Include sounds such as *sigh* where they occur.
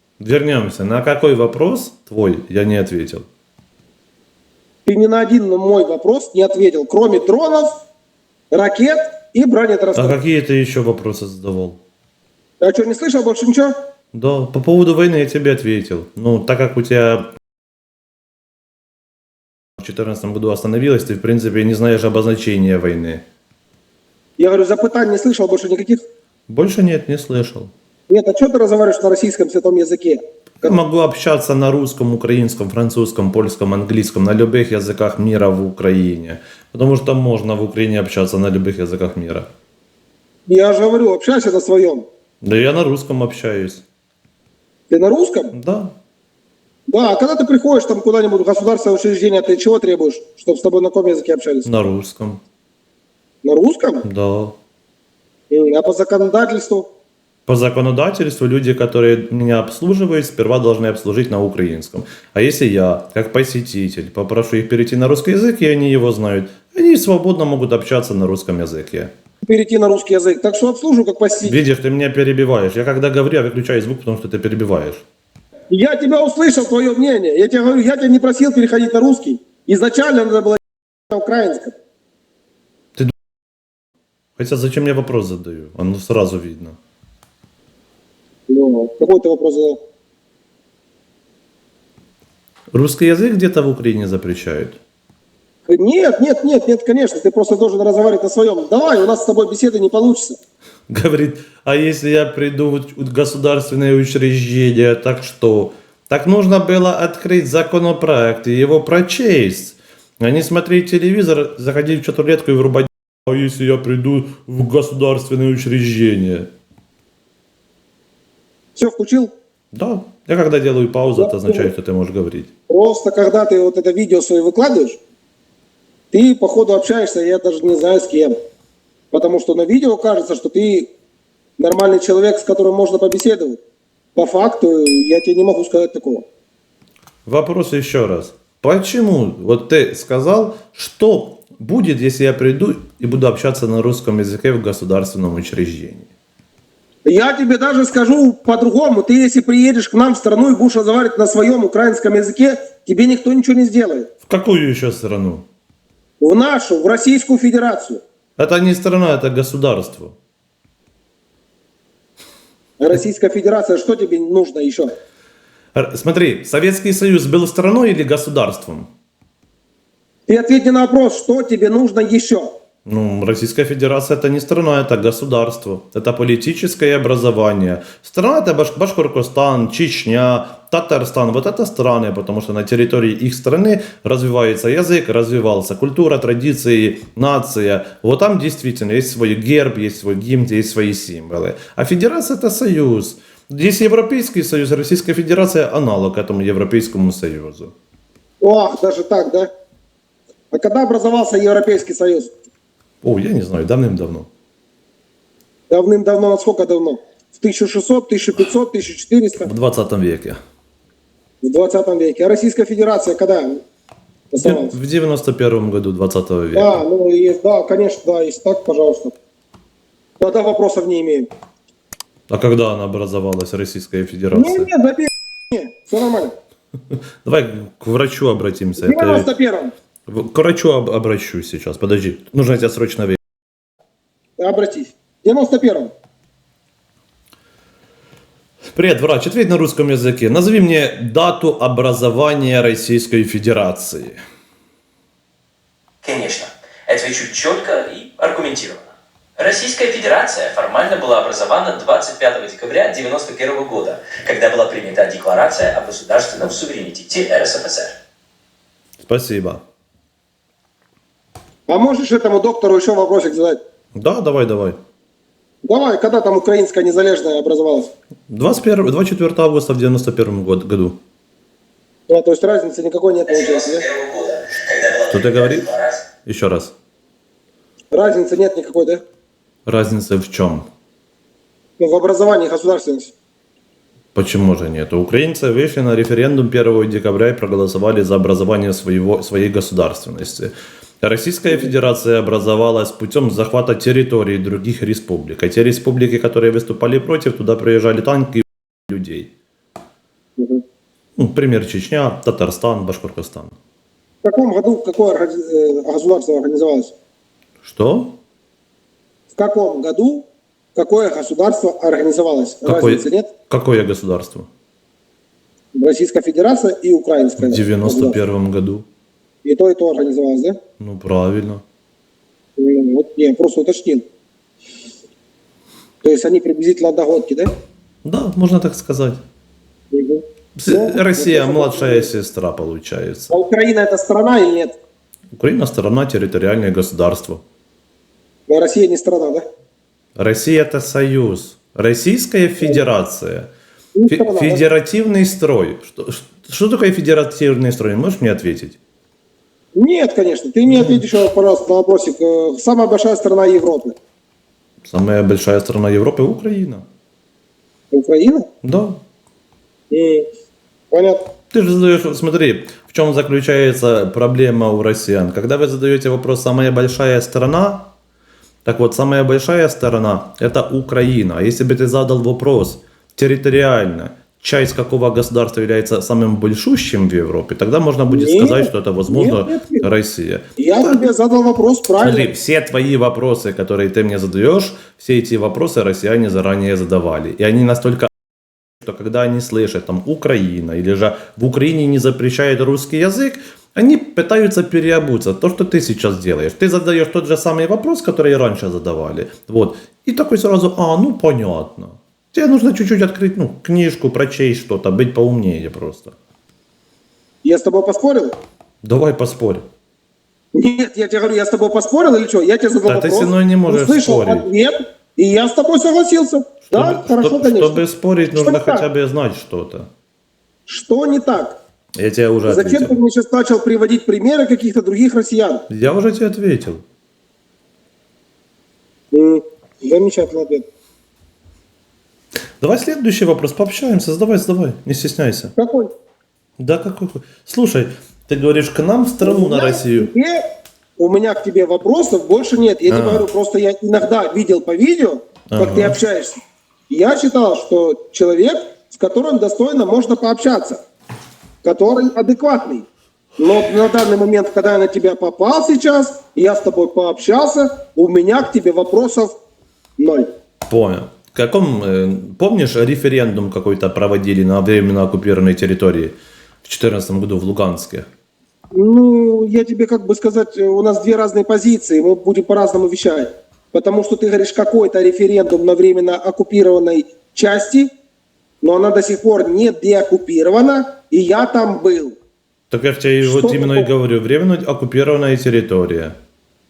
Вернемся. На какой вопрос твой я не ответил? Ты ни на один на мой вопрос не ответил, кроме дронов, ракет и А бронетранспортов. какие ты еще вопросы задавал? А что, не слышал больше ничего? Да, по поводу войны я тебе ответил. Ну, так как у тебя в 2014 году остановилось, ты, в принципе, не знаешь обозначения войны. Я говорю, запытаний не слышал больше никаких. Больше нет, не слышал. Нет, а что ты разговариваешь на российском святом языке? Я могу общаться на русском, украинском, французском, польском, английском, на любых языках мира в Украине. Потому что можно в Украине общаться на любых языках мира. Я же говорю, общайся на своем. Да я на русском общаюсь. Ты на русском? Да. Да, а когда ты приходишь там куда-нибудь в государственное учреждение, ты чего требуешь, чтобы с тобой на каком языке общались? На русском. На русском? Да. А по законодательству? По законодательству люди, которые меня обслуживают, сперва должны обслужить на украинском. А если я, как посетитель, попрошу их перейти на русский язык, и они его знают, они свободно могут общаться на русском языке. Перейти на русский язык. Так что обслужу как посетитель. Видишь, ты меня перебиваешь. Я когда говорю, я выключаю звук, потому что ты перебиваешь. Я тебя услышал, твое мнение. Я тебе говорю, я тебя не просил переходить на русский. Изначально надо было на украинском. Хотя зачем я вопрос задаю? Оно сразу видно. Ну, какой ты вопрос задал? Русский язык где-то в Украине запрещают. Нет, нет, нет, нет, конечно, ты просто должен разговаривать на своем. Давай, у нас с тобой беседы не получится. *laughs* Говорит, а если я приду в государственное учреждение, так что? Так нужно было открыть законопроект и его прочесть. А не смотреть телевизор, заходить в четвертку и врубать а если я приду в государственное учреждение? Все включил? Да, я когда делаю паузу, Я это означает, что ты можешь говорить. Просто когда ты вот это видео свое выкладываешь, ты походу общаешься, я даже не знаю с кем. Потому что на видео кажется, что ты нормальный человек, с которым можно побеседовать. По факту я тебе не могу сказать такого. Вопрос еще раз. Почему, вот ты сказал, что будет, если я приду и буду общаться на русском языке в государственном учреждении? Я тебе даже скажу по-другому. Ты если приедешь к нам в страну и будешь разговаривать на своем украинском языке, тебе никто ничего не сделает. В какую еще страну? В нашу, в Российскую Федерацию. Это не страна, это государство. Российская Федерация, что тебе нужно еще? Смотри, Советский Союз был страной или государством? Ты ответь на вопрос, что тебе нужно еще? Ну, Российская Федерация это не страна, это государство. Это политическое образование. Страна это Баш- Башкортостан, Чечня, Татарстан. Вот это страны, потому что на территории их страны развивается язык, развивался культура, традиции, нация. Вот там действительно есть свой герб, есть свой гимн, есть свои символы. А федерация это союз. Есть Европейский союз, Российская Федерация аналог этому Европейскому союзу. Ох, даже так, да? А когда образовался Европейский Союз? О, я не знаю, давным-давно. Давным-давно, насколько давно? В 1600, 1500, 1400, В 20 веке. в 20 веке. А Российская Федерация когда В основалась? в 91 году 20 века. Да, ну, и, да, конечно, да, если так, пожалуйста. Тогда вопросов не имеем. А когда она образовалась, Российская Федерация? Не, не, забей, не, все нормально. *laughs* Давай к врачу обратимся. В Это- 91-м. К врачу об- обращусь сейчас. Подожди. Нужно тебя срочно ве- Обратись. В 91-м. Привет, врач. Ответь на русском языке. Назови мне дату образования Российской Федерации. Конечно. Отвечу четко и аргументированно. Российская Федерация формально была образована 25 декабря 1991 года, когда была принята Декларация о государственном суверенитете РСФСР. Спасибо. А можешь этому доктору еще вопросик задать? Да, давай, давай. Давай, когда там украинская незалежная образовалась? 21, 24 августа в 91 год- году. А, то есть разницы никакой нет, получается, да? 1991 года, когда была Что ты говоришь? Еще раз. Разницы нет никакой, да? Разница в чем? Ну, в образовании государственности. Почему же нет? Украинцы вышли на референдум 1 декабря и проголосовали за образование своего, своей государственности. Российская Федерация образовалась путем захвата территорий других республик. А те республики, которые выступали против, туда приезжали танки и людей. Мгм. Ну, пример Чечня, Татарстан, Башкортостан. В каком году какое э, государство организовалось? Что? В каком году какое государство организовалось? Какой- Разницы нет? Какое государство? Российская Федерация и Украинская. В 91 году. И то, и то организовалось, да? Ну, правильно. Ну, Вот, не, просто уточнил. То есть они приблизительно одногодки, да? Да, можно так сказать. С- Ну, Россия это- младшая сестра получается. А Украина это страна или нет? Украина страна, территориальное государство. Но Россия не страна, да? Россия это союз. Российская Федерация. Не Фе- страна, да? федеративный строй. Что, что такое федеративный строй? Можешь мне ответить? Нет, конечно. Ты мне ответь еще, пожалуйста, на вопросик. Э, Самая большая страна Европы. Самая большая страна Европы Украина. Украина? Да. М, Понятно. Ты же задаешь, смотри, в чем заключается проблема у россиян. Когда вы задаете вопрос «самая большая страна», так вот, самая большая сторона – это Украина. А Если бы ты задал вопрос территориально, часть какого государства является самым большущим в Европе, тогда можно будет Нет, сказать, что это, возможно, нет, нет. Россия. Я тебе задал вопрос правильно. Смотри, все твои вопросы, которые ты мне задаешь, все эти вопросы россияне заранее задавали. И они настолько что когда они слышат там Украина или же в Украине не запрещают русский язык, они пытаются переобуться. То, что ты сейчас делаешь. Ты задаешь тот же самый вопрос, который раньше задавали. Вот. И такой сразу, а, ну понятно. Тебе нужно чуть-чуть открыть, ну, книжку, прочесть что-то, быть поумнее просто. Я с тобой поспорил? Давай поспорь. Нет, я тебе говорю, я с тобой поспорил или что? Я тебе задал Да ты вопрос. со мной не можешь услышал спорить. ответ, и я с тобой согласился. да, Чтобы- хорошо, чтоб- конечно. Чтобы спорить, Что нужно так? хотя бы знать что-то. Что не так? Я тебе уже Зачем ты ответил. мне сейчас начал приводить примеры каких-то других россиян? Я уже тебе ответил. Замечательный ответ. Давай следующий вопрос, пообщаемся. Задавай, задавай, не стесняйся. Какой? Да какой? Слушай, ты говоришь к нам в страну на Россию. тебе- у меня к тебе вопросов больше нет. Я тебе А. говорю, просто я иногда видел по видео, как Ага. ты общаешься. Я считал, что человек, с которым достойно можно пообщаться, который адекватный. Но на данный момент, когда я на тебя попал сейчас, я с тобой пообщался, у меня к тебе вопросов ноль. Понял. Каком, э, помнишь, референдум какой-то проводили на временно оккупированной территории в 2014 году в Луганске? Ну, я тебе как бы сказать, э, у нас две разные позиции, мы будем по-разному вещать. Потому что ты говоришь, какой-то референдум на временно оккупированной части, но она до сих пор не деоккупирована, и я там был. Так я в тебе Что вот именно и говорю, временно оккупированная территория.